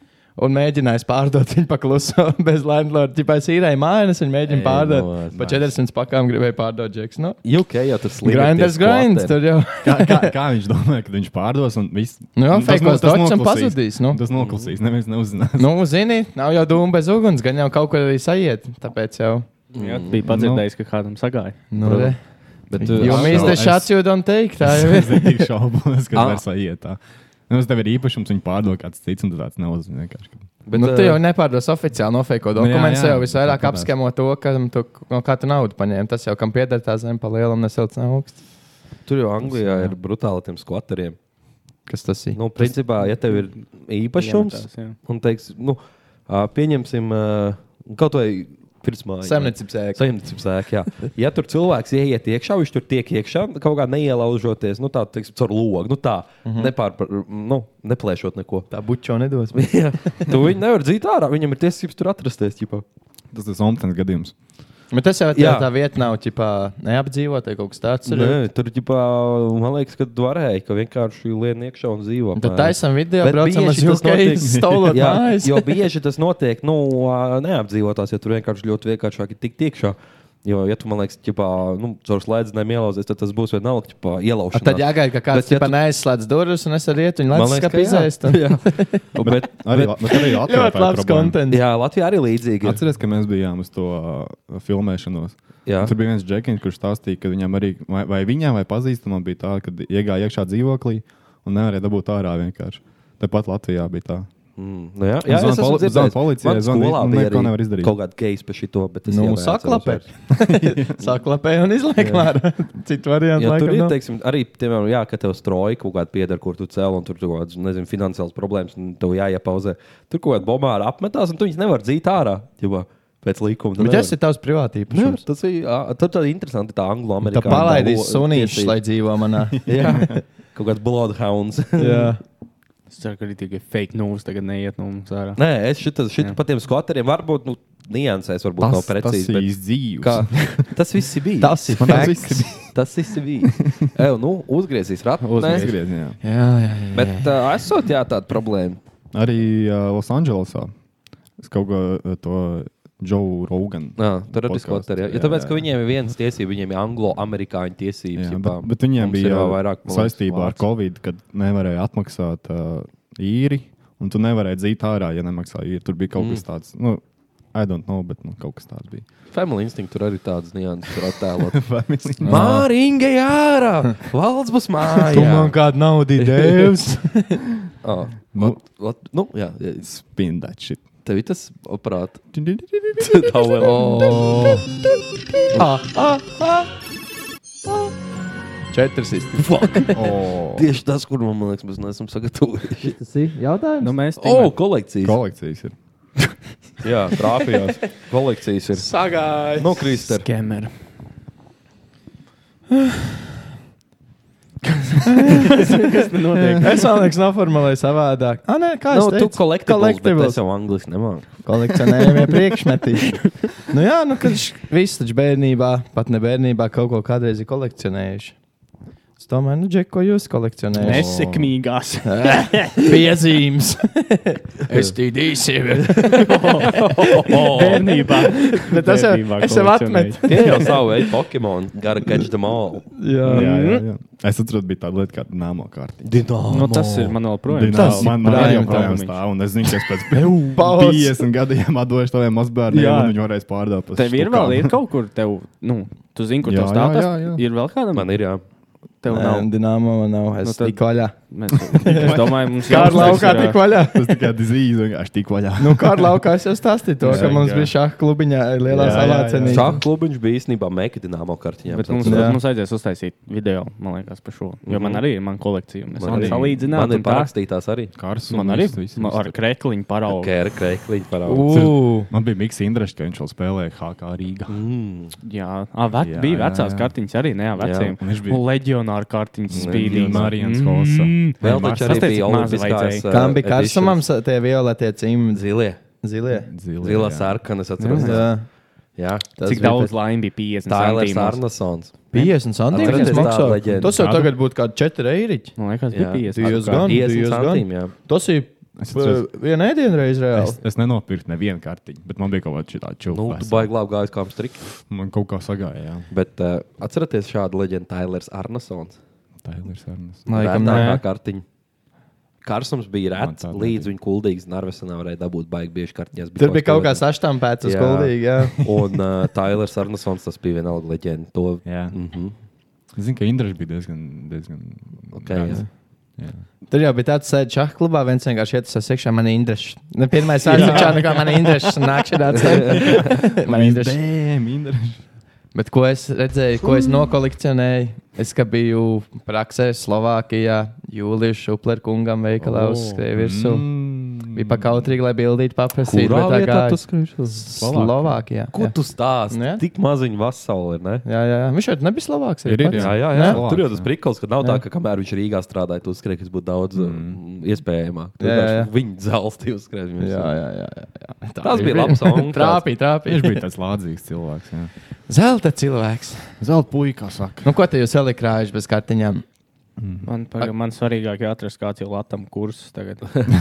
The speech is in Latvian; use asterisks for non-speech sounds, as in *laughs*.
Un mēģinājis pārdot viņu pakluso *laughs* bez landlorda. Tipā es īrēju māju, un mēģināju Ei, pārdot. no, nice. Pa 400 pakām gribēju pārdot Nu, džeks. No? UK jau tas slīd. Grinders, grinds, tur jau. Kā, kā, kā viņš domāja, kad viņš pārdos un viss? Nu jā, Nu, tas fake no- mums tas taču noklusīs. pazudīs. Nu. Tas noklusīs, neviens neuzzinās. Nu, zini, nav jau dūma bez uguns, gan jau kaut kur arī sajiet. Tāpēc jau. Jā, Mm. bija padzirdējis, ka kādam sagāja. Nu, Protams. re. Bet uh, Jā, Jo atkal mēs te es- šāds jūtam teikt, tā jau *laughs* ir. *laughs* Es tik šaubos, ka Ah. var saiet tā. Nu, tas tev ir īpašums, viņu pārdod kāds cits, un tu tāds neuzzinās. Bet, nu, tu eh, jau nepārdos oficiāli nofēko Nu, dokumentus, jā, jau visvairāk tā kādās. apskemo to, ka tu, no kā tu naudu paņēmi. Tas jau kam pieder tā zeme, pa lielam nesilts nav augsts. Tur jau Anglijā ir brutāli tiem skvateriem. Kas tas ir? Nu, principā, ja tev ir īpašums, Iemetās, jā. un teiks, nu, ā, pieņemsim ā, kaut vai pirmsmāju. Saimniecības ēka. Saimniecības ēka, jā. Ja tur cilvēks ieiet iekšā, viņš tur tiek iekšā, kaut kā neielaužoties, nu tā, teiksim, caur logu, nu tā, mm -hmm. nepārpar, nu, neplēšot neko. Tā bučo nedos. Jā. *laughs* tu viņu nevar dzīt ārā, viņam ir tiesības tur atrasties, ķipa. Tas ir Somtens gadījums. Bet tas jau tā, Jā. tā vieta nav ķipā, neapdzīvota vai kaut kas tāds. Tur ir- Nē, tur, ģipā, man liekas, ka varēja, ka vienkārši lien iekšā un dzīvo. Tad apmēram. taisam video, Bet braucam uz bieži tas notiek- UK, *laughs* stolot Jā, mājas. Jo bieži tas notiek nu, ā, neapdzīvotās, ja tur vienkārši ļoti vienkāršāk ir tikt iekšā. Jo, ja tu man liekas, ka nu, caur slēdzenēm ielauzies, tad tas būs vienalga, ka A, ielaužas. Tad jāgaida, ka kāds Bet, ja ja neaizslēdz durvis un es arī ietu, lai tas kāpēc izaist. *laughs* un- Bet, Arī, bet, Nu, bet arī Latvijā *laughs* Ļoti tā ir labs problēma. konteksts. jā, Latvijā arī līdzīgi. ir. Atcerieties, ka mēs bijām uz to uh, filmēšanos. Jā. Tur bija viens džekins, kurš stāstīja, ka viņam arī, vai, vai viņam, vai pazīstamam, bija tā, ka iegāja iekšā dzīvoklī un nevarēja dabūt ārā vienkārši. Tepat Latvijā bija tā. Mm, nu jā, Zvanu es esmu poli- dzirdējis. zvanu policijai, Man zvanu- skolā un bija nu, neko arī nevar izdarīt. Kaut kāda geisa pie šī to, bet es Nu, jau neatceros saklapē. vairs. *laughs* Saklapē un izliek mārā. *laughs* Citu Ja variantu tur laikam nu. ir nav. teiksim, arī piemēram, jā, ka tev strauji kaut kāda pieder, kur tu cēlies, un tur tur kaut kādas finansiālas problēmas, un tev jāiepauzē. Tur kaut kāda bomba apmetās, un tu viņus nevar dzīt ārā. Ģibā, pēc likuma. Bet tas ir tavs privātība. Protams, tas ir ā, tur tā interesanti. Tā anglo Tā amerikāņu. palaidīs sunīšus, lai dzīvo manā. *laughs* Jā, kaut kāds *laughs* bloodhounds. Jā. Es ceru, ka arī tikai fake news tagad neiet no mums ārā. Nē, es šitas, šit par tiem skvateriem varbūt, nu, niansēs varbūt nav Tas, tas precīzi. ir bet izdzīvs. kā- Tas viss ir bijis. Tas ir Man tas fakts. viss *laughs* Tas viss ir bijis. Eju, nu, uzgriezīs ratu. Uzreiz Uzgriezīs. griezienā. Jā, jā, jā. Bet uh, esot, jā, tāda problēma. Arī uh, Losandželosā. Es kaut ko uh, to Džou Roganu. Jā, tur arī podcastu. skot arī. Ja tāpēc, ka viņiem ir viens tiesība, viņiem ir anglo-amerikāņu tiesības. Jā, jebā. bet, bet viņiem Mums ir bija vēl vairāk man liekas, saistībā ar vārds. Covid, kad nevarēja atmaksāt uh, īri, un tu nevarēji dzīt ārā, ja nemaksāja īri. Tur bija kaut mm. kas tāds, nu, I don't know, bet nu, kaut kas tāds bija. *laughs* Family instinct tur arī tādas nianses ir attēlot. Mm. Family- Māriņa jārā! Valds būs Tu man mājā! kādu naudu devs. *laughs* Oh, Nu, lat, nu, jā, jā, Spindēt šit. tev ir tas *laughs* prāt. Oh. Četras izteiksmes. Oh. Tieši tas, kur man liekas, mēs neesam sagatavojuši. Tas ir jautājums. Nu, mēs O, oh, kolekcijas. Ko? Kolekcijas ir. Jā, trāpījās. kolekcijas ir. Sagāj. Nu, Kristē, Skemeri. *laughs* Kas tur notiek? Es vēl liekas, noformulēju savādāk. Ah, nē, kā nu, es tu teicu, kolektīvi collectibles. Es jau angliski nemāku. kolekcionējumie priekšmeti. nu, jā, nu, kad viss taču bērnībā, pat ne bērnībā, kaut ko kādreiz ir kolekcionējuši. Es domāju, nu, Džek, ko jūs Oh. kolekcionējat? Nesekmīgās. Piezīmes. STD sevi. *laughs* Bērnībā. Bet tas jau, Bērnībā es jau kolekcionēju. atmetu. Tie jau savu veidu Pokemon, gara catch them all. Jā, *laughs* Jā. jā, jā. Es saprotu, bija tāda lieta, kā nāmo kārta. Dino. Nu, tas ir man vēl projām. Tas ir man arī prājām joprojām traumiņš. stāv, un es zinu, ka es *laughs* pēc Pauz. 50 gadiem atdošu saviem mazbērniem, Jā. un viņi varēs pārdot. pa Tev *laughs* ir štukām. vēl ir kaut kur, tev, nu, tu zini, kur Jā, tas jā, stāv. jā, jā. Ir vēl kādam? Man ir jā. Tev nav. Nē, Dināmo man nav. Es Nu, tad- tiku vaļā. Mēs, es domāju, mums Kā ar jāuztais laukā ir, tiku vaļā? Tas tikai dizīs, vienkārši tik vaļā. Nu, kā ar laukā es jau stāstīju to, Jā, ka mums jā. bija šāda klubiņā Jā, jā, lielā jā. savācenī. Šāda klubiņš bija īstenībā Mekdināmo kartiņā. Bet mums, Jā. mums vajadzēs uztaisīt video, man liekas, par šo. Jo man arī ir mana kolekcija. un Es Man varu arī- salīdzināt, Man ir un tā- parakstītās arī. Kārs Man arī man ar krekliņu paraugu. Kēra, krēkliņa parāda. Ugh, Man bija Mikls Indrašs, ka viņš vēl spēlēja HK Rīgā. Mm. Jā, ah, vec, Jā, jā bija jā, vecās jā. kartiņas arī, ne, veciem. un viņš bija- Un leģionāra kartiņas spīdīja. Marijans Hosa. Vēl taču arī Tas teicu, bija maz olimpiskās. vajadzēja. uh, Kam bija editions. karsumam sa- tie violetie cimdi? Zilie. Zilie. Zilā sarkana, es atceros. Jā. Jā. Tas Cik bija daudz laimes bija 50 Tailers centīmos. Arnesons. 50 centimetri. Atceries Tas tādu maksā. leģendu? Tas jau tagad būtu kādi 4 eiro. Man liekas, bija Jā. 50. Diezgan Diezgan, centīm, diezgan. jā. Tas ir Es atceros- eh, viena ēdienu Es, reize reāli. es nenopirku nevienu kartiņu, bet man bija kaut kāda šāda Nu, čūpa. tu baigi labi gājis kā strikts. Man kaut kā sagāja, jā. Bet uh, atcerieties šādu leģendu Tailers Arnesons. Tā ir sarnas. Nu, Laikam Rētākā nē. kartiņa. Karsums bija Man rēts, tā līdz viņa kuldīgas narvesa nevarēja dabūt baigi bieži kartiņās. Tur bija kaut kā spēlētājs. saštampēts uz Jā. kuldīgi. jā. Un uh, Tailers Arnesons, tas bija vienalga leģenda. To Jā. Mhm. Zinu, ka Indrašs bija diezgan. diezgan Okay, jā. *laughs* Tur jau bija tāds sēde šāda klubā, viens vienkārši iet uz iekšā, man ir indreša. Ne *laughs* pirmā sēde šāda kā man ir indreša, un nāk šī *laughs* tāds. Man ir indreša. Bet ko es redzēju, ko es nokolekcionēju? Es kā biju praksē Slovākijā, Jūlijā Šuplerkungam veikalā O, oh, uzskrēju virsū. Mm. Bija pakautrīgi, lai bildītu paprasīt. Kurā bet tā vietā gāja. tu skribi uz Slovākijā. Ko jā. tu stāsti? Ne? Tik maziņu vasauli ir. Ne? Jā, jā, jā. Viņš šeit nebija Slovāks. Ir, ir, Jā, jā, jā. Ne? Tur jau tas priklis, ka nav jā. tā, Jā. ka kamēr viņš Rīgā strādāja, tu skribi, kas būtu daudz mm. iespējamāk. Tur Jā, jā, jā. vienkārši Viņi dzelzti uzskrēja. Jā, jā, jā, jā, jā. Tā Tas ir bija brīva. *laughs* labs un tāds. Trāpīja, trāpīja. Viņš bija tāds lādzīgs cilvēks. Jā. zelta cilvēks. Zelta puika, saka. Nu, ko te jūs elikrājat bez *laughs* kartiņām? Man, paga, man svarīgāk ir atrast kādu latviešu kursu. Tagad.